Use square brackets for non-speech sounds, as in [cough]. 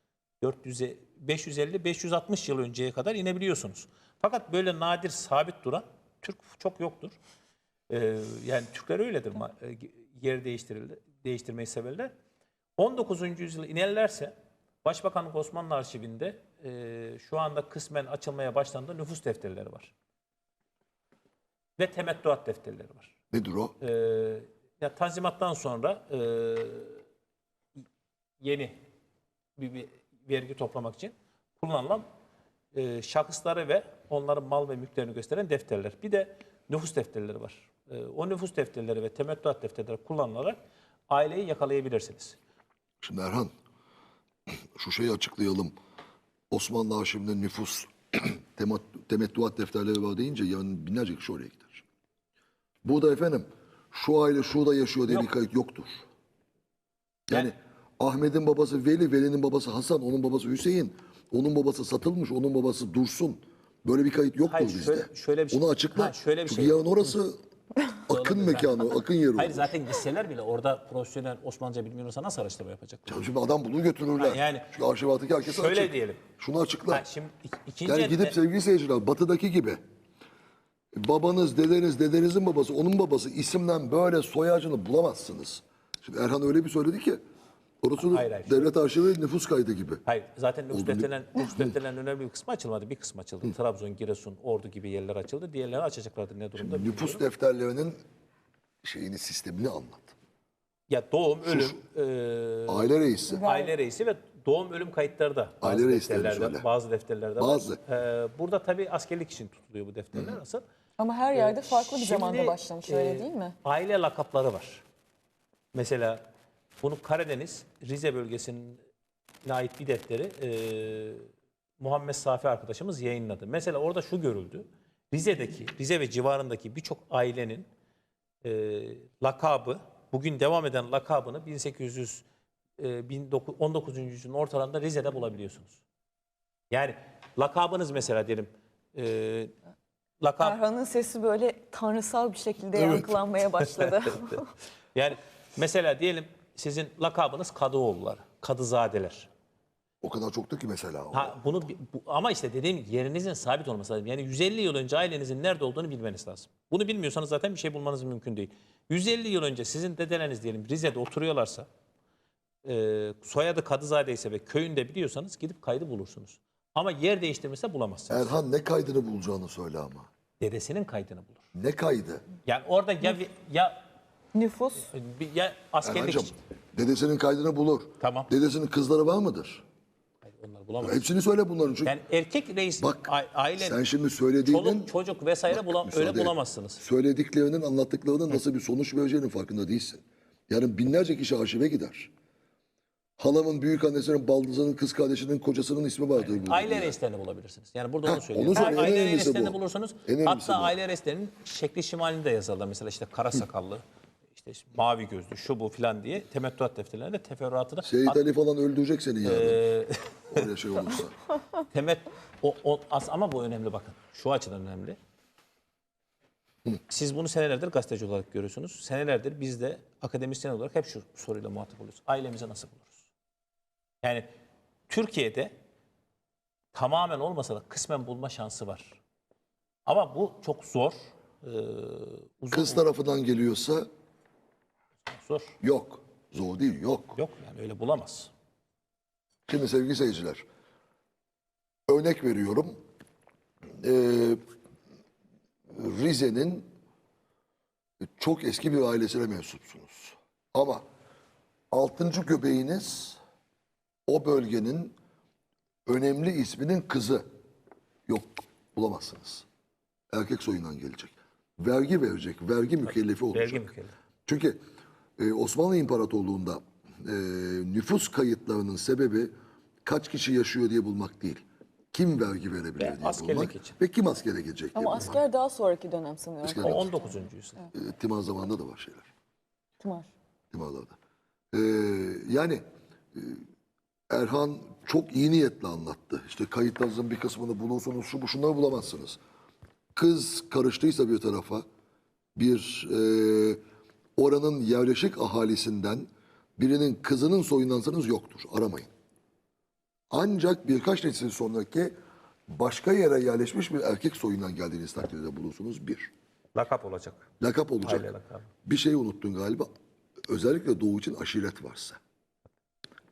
400'e 550 560 yıl önceye kadar inebiliyorsunuz. Fakat böyle nadir sabit duran Türk çok yoktur. Ee, yani Türkler öyledir. e, Yer değiştirirler, değiştirmeyi severler. 19. yüzyıla inerlerse Başbakanlık Osmanlı Arşivinde e, şu anda kısmen açılmaya başlandığı nüfus defterleri var. Ve temettuat defterleri var. Nedir o? Ee, ya Tanzimat'tan sonra e, yeni bir, bir vergi toplamak için kullanılan e, şahısları ve onların mal ve mülklerini gösteren defterler. Bir de nüfus defterleri var. E, o nüfus defterleri ve temettuat defterleri kullanılarak aileyi yakalayabilirsiniz. Şimdi Erhan, şu şeyi açıklayalım. Osmanlı arşivinde nüfus [clears throat] temettuat defterleri var deyince yani binlerce kişi oraya gider. Burada efendim şu aile şurada yaşıyor diye Yok. bir kayıt yoktur. Yani, Yani- Ahmet'in babası Veli, Veli'nin babası Hasan, onun babası Hüseyin, onun babası satılmış, onun babası Dursun. Böyle bir kayıt yoktur Hayır, bizde. şöyle- şöyle bir şey- Onu açıkla. Ha, şöyle bir Çünkü şey- yarın orası akın mekanı, akın yeri Hayır olur. zaten gitseler bile orada profesyonel Osmanlıca bilmiyorsa nasıl araştırma yapacaklar? Şimdi adam bulur götürürler. Ha, yani- Çünkü arşivattaki herkese Şöyle açık. diyelim. Şunu açıkla. Ha, şimdi ik- ikinci Yani gidip sevgili seyirciler batıdaki gibi babanız, dedeniz, dedenizin babası, onun babası isimden böyle soy ağacını bulamazsınız. Şimdi Erhan öyle bir söyledi ki orası Hayır, hayır. devlet arşivi nüfus kaydı gibi. Hayır zaten nüfus Oldu. defterlerin, nüfus defterlerinin önemli bir kısmı açılmadı. Bir kısmı açıldı. Trabzon, Giresun, Ordu gibi yerler açıldı. Diğerlerini açacaklardı ne durumda bilmiyorum. Nüfus defterlerinin şeyini, sistemini anlat. Ya doğum, ölüm, e, Aile reisi. aile reisi ve doğum ölüm kayıtları da bazı Aile defterlerde, bazı defterlerde Bazı. var. E, burada tabii askerlik için tutuluyor bu defterler asıl. Ama her yerde farklı bir Şimdi, zamanda başlamış öyle e, değil mi? Aile lakapları var. Mesela bunu Karadeniz, Rize bölgesine ait bir defteri e, Muhammed Safi arkadaşımız yayınladı. Mesela orada şu görüldü. Rize'deki, Rize ve civarındaki birçok ailenin e, lakabı, bugün devam eden lakabını 1800 e, 19 19. yüzyılın ortalarında Rize'de bulabiliyorsunuz. Yani lakabınız mesela diyelim e, lakap Erhan'ın sesi böyle tanrısal bir şekilde Evet. yankılanmaya başladı. [laughs] Yani Mesela diyelim sizin lakabınız Kadıoğulları, Kadızadeler. O kadar çoktu ki mesela. o. Ha, bunu bi- bu, ama işte dediğim yerinizin sabit olması lazım. Yani 150 yıl önce ailenizin nerede olduğunu bilmeniz lazım. Bunu bilmiyorsanız zaten bir şey bulmanız mümkün değil. 150 yıl önce sizin dedeleriniz diyelim Rize'de oturuyorlarsa, e, soyadı Kadızade ise ve köyünde biliyorsanız gidip kaydı bulursunuz. Ama yer değiştirmese bulamazsınız. Erhan ne kaydını bulacağını söyle ama. Dedesinin kaydını bulur. Ne kaydı? Yani orada ya ya Nüfus. ya askerlik Erhan'cığım dedesinin kaydını bulur. Tamam. Dedesinin kızları var mıdır? Hayır, Onları bulamaz. Hepsini söyle bunların çünkü. Yani erkek reis Bak a- aile sen şimdi söylediğinin çoluk çocuk vesaire bulam müsaade öyle et. bulamazsınız. Söylediklerinin, anlattıklarının nasıl bir sonuç vereceğinin farkında değilsin. Yani binlerce kişi arşive gider. Halamın, büyük annesinin, baldızının, kız kardeşinin, kocasının ismi vardır burada. Aile reislerini bulabilirsiniz. Yani burada onu söylüyorum. onu söyle, en aile önemlisi reislerini bu. bulursanız En önemlisi hatta bu. aile reislerinin şekli şimalini de yazarlar. Mesela işte kara sakallı, [laughs] mavi gözlü, şu bu filan diye temettüat defterlerinde teferruatını Seyit Ali falan öldürecek seni yarın. Ee, [laughs] Öyle şey olursa. [laughs] Temet o, o as, ama bu önemli bakın. Şu açıdan önemli. Siz bunu senelerdir gazeteci olarak görüyorsunuz. Senelerdir biz de akademisyen olarak hep şu soruyla muhatap oluyoruz. Ailemizi nasıl buluruz? Yani Türkiye'de tamamen olmasa da kısmen bulma şansı var. Ama bu çok zor. Ee, uzun Kız tarafından geliyorsa zor. yok. Zor değil, yok. Yok yani öyle bulamaz. Şimdi sevgili seyirciler, örnek veriyorum. Ee, Rize'nin çok eski bir ailesine mensupsunuz. Ama altıncı göbeğiniz o bölgenin önemli isminin kızı. Yok, bulamazsınız. Erkek soyundan gelecek. Vergi verecek, vergi mükellefi olacak. Vergi mükellefi. Çünkü e, Osmanlı İmparatorluğu'nda e, nüfus kayıtlarının sebebi kaç kişi yaşıyor diye bulmak değil. Kim vergi verebilir diye askerlik bulmak için. ve kim askere gidecek diye Ama bulmak. asker daha sonraki dönem sanıyorum. Asker- O 19. yüzyıl. E, Timar zamanında da var şeyler. Tımar. Timarlarda. E, yani e, Erhan çok iyi niyetle anlattı. İşte kayıtlarınızın bir kısmını bulursunuz, şu bu şunları bulamazsınız. Kız karıştıysa bir tarafa bir e, oranın yerleşik ahalisinden birinin kızının soyundansanız yoktur. Aramayın. Ancak birkaç nesil sonraki başka yere yerleşmiş bir erkek soyundan geldiğiniz takdirde bulursunuz bir. Lakap olacak. Lakap olacak. Aile lakabı. Bir şey unuttun galiba. Özellikle doğu için aşiret varsa.